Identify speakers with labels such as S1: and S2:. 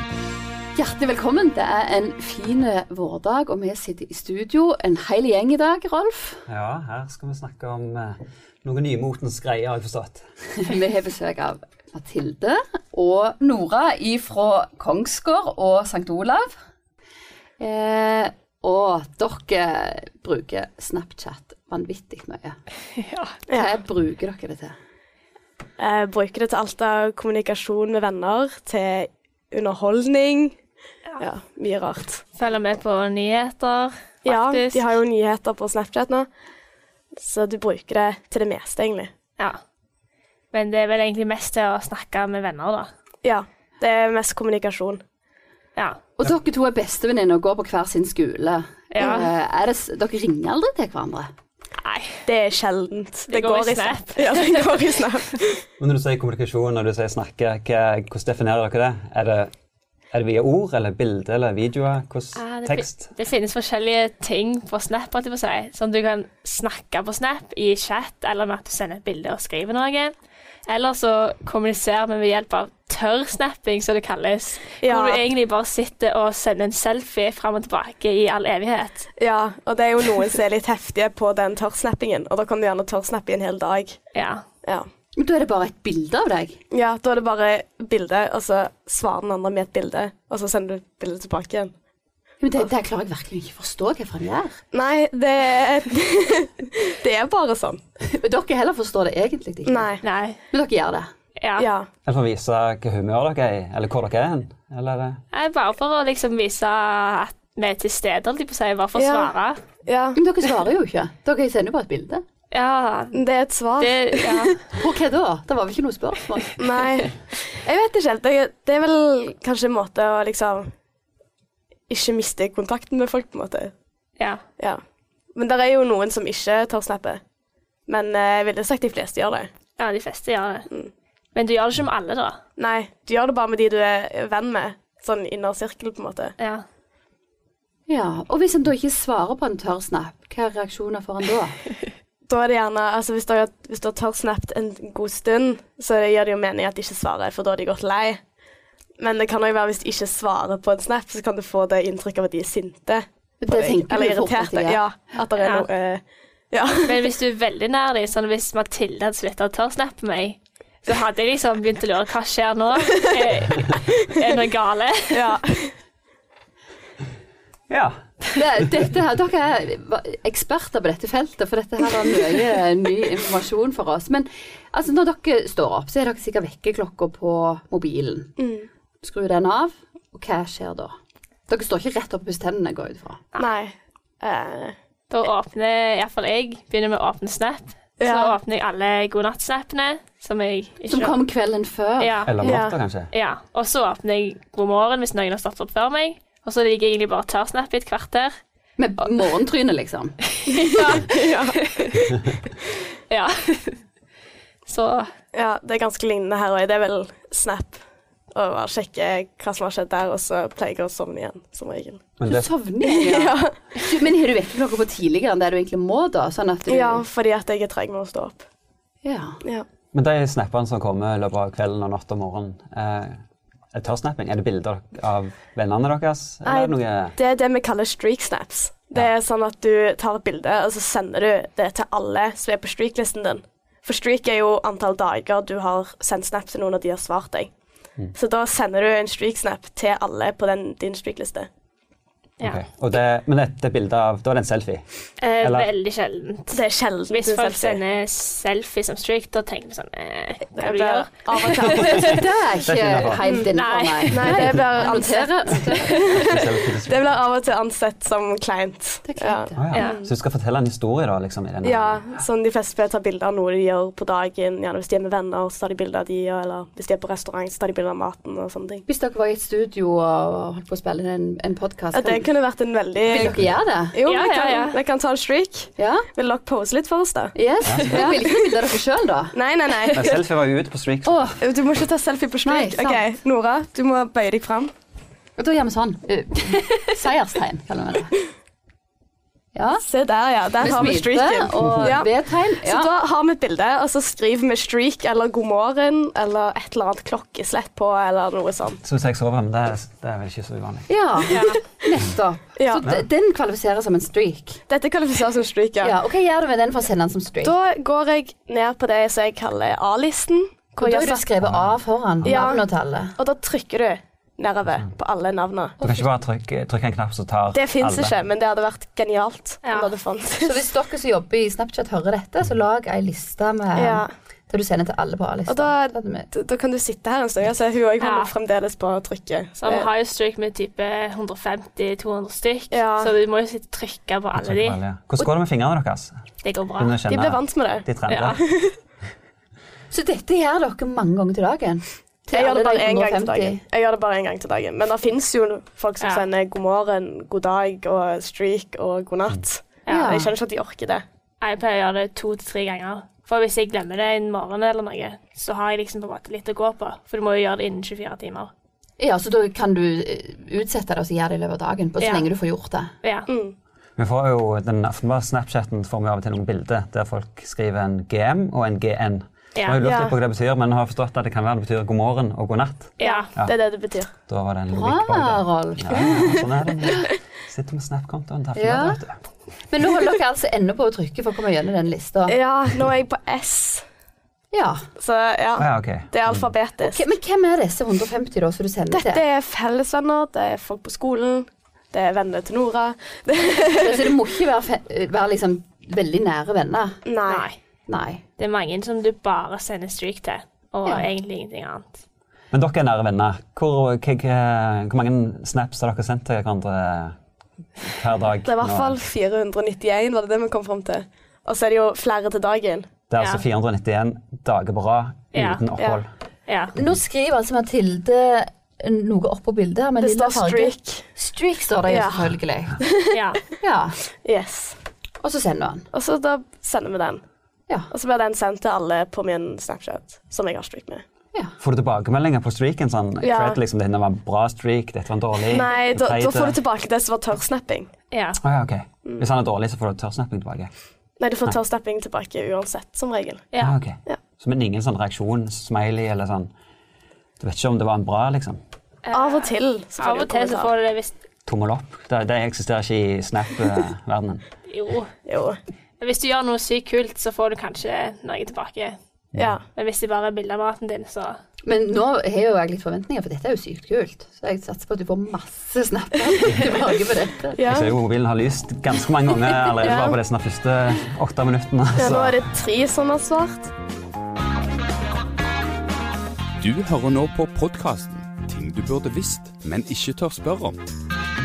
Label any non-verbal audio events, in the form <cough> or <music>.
S1: Hjertelig velkommen. Det er en fin eh, vårdag, og vi sitter i studio. En hel gjeng i dag, Rolf. <laughs>
S2: Ja, her skal vi snakke om eh, noe nymotens greier, har jeg forstått.
S1: Vi har besøk av Mathilde og Nora ifra Kongsgård og St. Olav. Eh, og dere bruker Snapchat vanvittig mye.
S3: Ja.
S1: Hva bruker dere det til?
S3: Jeg Eh, bruker det til alt av kommunikasjon med venner, til underholdning. Ja, mye rart.
S4: Følger med på nyheter, faktisk.
S3: Ja, de har jo nyheter på Snapchat nå, så du bruker det til det meste, egentlig.
S4: Ja. Men det er vel egentlig mest til å snakke med venner, da.
S3: Ja, det er mest kommunikasjon.
S4: Ja.
S1: Og dere to er bestevenninner og går på hver sin skole.
S4: Ja.
S1: Eh, er det, s- dere ringer aldri til hverandre?
S4: Nei.
S3: Det er sjeldent.
S4: Det går i Snap.
S3: <laughs> Ja, det går i Snap.
S2: Men når du sier kommunikasjon og du sier snakke, hva, hvordan definerer dere det? Er det, er det via ord eller bilde eller videoer?
S4: Ah,
S2: Hvordan
S4: det,
S2: tekst?
S4: fin- det finnes forskjellige ting på Snap. holdt jeg på å si. Sånn du kan snakke på Snap i chat, eller med at du sender et bilde og skriver noe. Eller så kommuniserer vi ved hjelp av tørrsnapping, som det kalles.
S3: Ja.
S4: Hvor du egentlig bare sitter og sender en selfie fram og tilbake i all evighet.
S3: Ja, og det er jo noen som er litt heftige på den tørrsnappingen, og da kan du gjerne tørrsnappe i en hel dag.
S4: Ja.
S3: Ja.
S1: Men Da er det bare et bilde av deg.
S3: ja, da er det bare bilde, og så svarer den andre med et bilde, og så sender du bildet tilbake igjen.
S1: Men det, det klarer jeg virkelig ikke å forstå hva for en gjør.
S3: Nei, det er, <laughs> det er bare sånn.
S1: Men dere heller forstår det egentlig ikke.
S3: Nei.
S4: Nei.
S1: Men dere gjør det.
S3: Ja.
S2: Er det for å vise hva humør dere er i, eller hvor dere er hen? Eller eh, er det
S4: Nei, bare for å liksom vise at vi er til stede, holdt jeg på å si. Bare for å
S3: Ja.
S4: svare.
S3: ja.
S1: Men dere svarer jo ikke. Dere sender jo bare et bilde.
S4: Ja.
S3: Det er et svar.
S4: Det, ja.
S1: Og hva da? Det var vel ikke noe spørsmål?
S3: Nei. Jeg vet ikke helt. Det, det er vel kanskje en måte å liksom ikke miste kontakten med folk, på en måte.
S4: ja.
S3: Ja. Men det er jo noen som ikke tør snappe. Men eh, jeg ville sagt de fleste gjør det.
S4: ja, de fleste gjør det. Men du gjør det ikke med alle, da.
S3: Nei, du gjør det bare med de du er venn med. Sånn innersirkel, på en måte.
S4: Ja.
S1: <laughs> Ja, Og hvis en da ikke svarer på en tørr snap, hva er reaksjoner får en da?
S3: Da er det gjerne, altså Hvis du har, hvis du har tørrsnappet en god stund, så gjør det jo mening at de ikke svarer, for da er de gått lei. Men det kan òg være hvis de ikke svarer på en snap, så kan du få det inntrykk av at de er sinte.
S1: Det
S3: på deg,
S1: tenker
S3: Eller
S1: du fort at de
S3: irriterte.
S1: er.
S3: Ja, at det er
S4: Ja.
S3: noe eh, Ja.
S4: Men hvis du er veldig nær dem, sånn hvis Mathilde hadde slutta å tørrsnappe meg, så hadde jeg liksom begynt å lure hva skjer nå? Er, er det noe gale?
S3: ja.
S2: Ja.
S1: Det, dette her, dere er va- eksperter på dette feltet, for dette her er mye ny informasjon for oss. Men altså, når dere står opp, så er dere sikkert vekkerklokka på mobilen.
S3: Mm.
S1: Skru den av, og hva skjer da? Dere står ikke rett opp og pusser tennene, går jeg ut fra.
S3: Nei. Eh,
S4: Da åpner iallfall jeg begynner med å åpne Snap. Så
S3: Ja.
S4: åpner jeg alle godnattsnappene, som jeg ikke
S1: Som kom kvelden før.
S4: Ja.
S2: Eller om
S3: Ja.
S2: natta, kanskje?
S4: Ja, og så åpner jeg god morgen hvis noen har stått opp før meg. Og så ligger jeg egentlig bare og tørrsnapper i et kvarter.
S1: Med morgentrynet, liksom.
S3: ja.
S4: Ja. <laughs> Så
S3: ja, det er ganske lignende her òg. Det er vel snap. Og bare sjekke hva som har skjedd der, og så pleier jeg å sovne igjen, som regel.
S2: Men
S1: Du
S2: det,
S1: sovner
S3: <laughs>
S1: jo. Ja. Du, men har du vekkerklokka på tidligere enn det du egentlig må, da? Sånn at du
S3: Ja, fordi at jeg er treg med å stå opp.
S1: Ja.
S3: Ja.
S2: men de snappene som kommer i løpet av kvelden og natt og morgen, eh, er tørrsnapping? Er det bilder av vennene deres? Eller er det noe
S3: det er det vi kaller streak snaps. Det er sånn at du tar et bilde, og så sender du det til alle som er på streak-listen din. For streak er jo antall dager du har sendt snap til noen, og de har svart deg. Så da sender du en streak-snap til alle på den, din streak-liste.
S4: ja.
S2: Ok. Og det, Men det, det er bilde av Da er det en selfie?
S4: Eh,
S2: Eller-
S4: Veldig sjeldent.
S3: Det er sjelden.
S4: Hvis
S3: en
S4: folk
S3: selfie.
S4: sender selfie som streak, da tenker vi sånn eh, Hva
S3: Det
S4: vil du
S3: blir
S4: gjøre? <laughs>
S3: av og til.
S1: Det er
S2: er
S1: ikke
S2: ikke innenfor.
S1: helt innenfor
S4: Nei.
S1: meg.
S3: Nei, det blir ansett,
S1: Noterer.
S2: En selfie til
S3: det blir av og til ansett som kleint.
S1: Det er klart.
S2: Ah, ja.
S4: Ja.
S2: Så du skal fortelle en historie, da? liksom i denne.
S3: Ja, sånn de fleste pleier å ta bilder av noe de gjør på dagen. Gjerne hvis de er med venner, så tar de bilder av de, og- eller hvis de er på restaurant, så tar de bilder av maten og sånne ting.
S1: Hvis dere var i et studio og holdt på å spille inn en, en podkast,
S3: Ja, det
S1: vil
S3: kunne vært en veldig
S1: dere gjøre det?
S3: Jo,
S4: Ja,
S3: vi, kan,
S4: ja, ja.
S3: vi kan ta en streak.
S1: Ja?
S3: Vil dere pose litt for oss, da?
S1: Yes. Dere vil ikke bilde av dere sjøl, da?
S3: Nei, nei, nei.
S2: Men selfie var jo ute på streak.
S1: Å,
S3: <laughs> Du må ikke ta selfie på streak.
S1: Nei, sant.
S3: OK, Nora, du må bøye deg fram.
S1: og da gjør vi sånn. Eh, Seierstegn, kaller vi det. Ja.
S3: Se der, ja. Der har vi
S1: Med smilte
S3: streaken.
S1: og
S3: Ja.
S1: vedtegn.
S3: Så
S1: Ja.
S3: da har vi et bilde, og så skriver vi streak eller god morgen eller et eller annet klokkeslett på eller noe sånt.
S2: Så hvis jeg sover, men det, det er vel ikke så uvanlig.
S1: ja, nettopp.
S3: Ja.
S1: Så d- den kvalifiserer som en streak.
S3: Dette kvalifiserer som streak, ja.
S1: Ja, og Hva gjør du med den for å sende den som streak?
S3: Da går jeg ned på det som jeg kaller A-listen. hvor
S1: Og da
S3: jeg
S1: har du
S3: har satt-
S1: skrevet A foran
S3: Ja.
S1: navnet og tallet.
S3: Og da trykker du nedover på alle navnene.
S2: Du kan ikke bare trykke, trykke en knapp som tar
S3: Det fins
S2: alle.
S3: ikke, men det hadde vært genialt.
S4: Ja.
S3: om det hadde fantes.
S1: Så hvis dere som jobber i Snapchat hører dette, så lag ei liste med
S3: Ja.
S1: der du sender til alle på A-lista.
S3: Og da-
S1: Det hadde vi-
S3: Da- Da kan du sitte her en stund. Altså, hun og jeg holder
S4: Ja.
S3: fremdeles på å trykke.
S4: Så vi har jo streak med type 150-200 stykk,
S3: Ja.
S4: så du må jo sitte og trykke på alle de.
S2: Trykke på alle, ja. Hvordan går det med fingrene deres?
S4: Det går bra.
S2: Begynner å
S3: De
S2: kjenne
S3: ble vant med det.
S2: de trender?
S3: <laughs>
S4: Ja.
S1: Så dette gjør dere mange ganger til dagen? Til
S3: Jeg gjør det
S1: alle
S3: bare
S1: de
S3: én gang til
S1: 150.
S3: dagen. Jeg gjør det bare en gang til dagen. Men det fins jo folk som
S4: Ja.
S3: sender god morgen, god dag og streak og god natt.
S1: Ja.
S3: Jeg skjønner ikke at de orker det.
S4: Jeg pleier å gjøre det to til tre ganger. For hvis jeg glemmer det en morgen eller noe, så har jeg liksom på en måte litt å gå på. For du må jo gjøre det innen 24 timer.
S1: Ja, så da kan du eh, utsette det og så gjøre det i løpet av dagen, på så
S4: Ja.
S1: lenge du får gjort det.
S4: Ja.
S3: Mm.
S2: Vi får jo den offentlige Snapchatten får vi av og til noen bilder der folk skriver en GM og en GN. Vi har
S4: Ja.
S2: jo lurt
S3: Ja.
S2: litt på hva det betyr, men har forstått at det kan være det betyr god morgen og god natt.
S4: ja.
S3: Det er det det betyr.
S2: Da var det en logikk bak
S1: Bra,
S2: det.
S1: Rolf.
S2: Ja, sånn er det.
S3: <laughs>
S2: Sitter med Snap-kontoen. Derfor
S1: Ja.
S2: er det, vet du.
S1: Men nå holder dere altså ennå på å trykke for å komme gjennom den lista.
S3: Ja, nå er jeg på S,
S1: Ja.
S3: så ja.
S2: Å ja, ok.
S3: Det er alfabetisk.
S1: Ok, men hvem er disse 150 da som du sender
S3: Dette
S1: til?
S3: er fellesvenner, det er folk på skolen, det er venner til Nora. Det,
S1: Så det må ikke være, fe- være liksom veldig nære venner.
S3: nei.
S4: Nei.
S1: Nei.
S4: Det er mange som du bare sender streak til, og
S1: Ja.
S4: egentlig ingenting annet.
S2: Men dere er nære venner. Hvor, hva- hva- hvor mange snaps har dere sendt til hverandre hver dag?
S3: Det er i
S2: nå?
S3: hvert fall 491, var det det vi kom fram til. Og så er det jo flere til dagen.
S2: Det er altså 491 dager på rad
S4: Ja,
S2: uten opphold.
S4: Ja.
S1: Nå skriver altså Mathilde noe oppå bildet her med
S3: Det
S1: lilla
S3: står
S1: farge.
S3: streak.
S1: Streak står det jo
S3: Ja.
S1: selvfølgelig.
S4: ja.
S1: Ja.
S3: Yes.
S1: Og så sender han.
S3: Og så da sender vi den.
S1: Ja.
S3: Og så blir den sendt til alle på min Snapchat, som jeg har streak med.
S1: ja.
S2: Får du tilbakemeldinger på streaken? sånn,
S3: Ja.
S2: cred, liksom, Dette var en bra streak, dette var en dårlig
S3: Nei, da,
S2: teit,
S3: da får
S2: eh.
S3: du tilbake det som var tørrsnapping. Mm.
S4: ja.
S2: Å ja, ok. Hvis han er dårlig, så får du tørrsnapping tilbake.
S3: Nei, du får tørrsnapping tilbake uansett, som regel.
S4: Ja.
S2: Ah, ok.
S3: Ja.
S2: Så men ingen sånn reaksjon, smiley eller sånn Du vet ikke om det var en bra, liksom?
S3: Av og til. Så får
S4: Av og til så får du det hvis
S2: Tommel opp? Det, det eksisterer ikke i Snap-verdenen.
S4: Jo.
S3: Jo.
S4: Men Hvis du gjør noe sykt kult, så får du kanskje noe tilbake.
S3: Ja.
S4: Men hvis det bare er bilde av maten din, så
S1: Men nå har jo jeg litt forventninger, for dette er jo sykt kult. Så jeg satser på at du får masse snapper <laughs> tilbake på dette.
S3: ja.
S2: Jeg ser jo mobilen har lyst ganske mange
S3: <laughs>
S2: ganger allerede
S3: Ja.
S2: bare på disse første åtte minuttene.
S3: Ja, nå
S2: Så.
S3: er det tre som har svart.
S5: Du hører nå på podkasten Ting du burde visst, men ikke tør spørre om.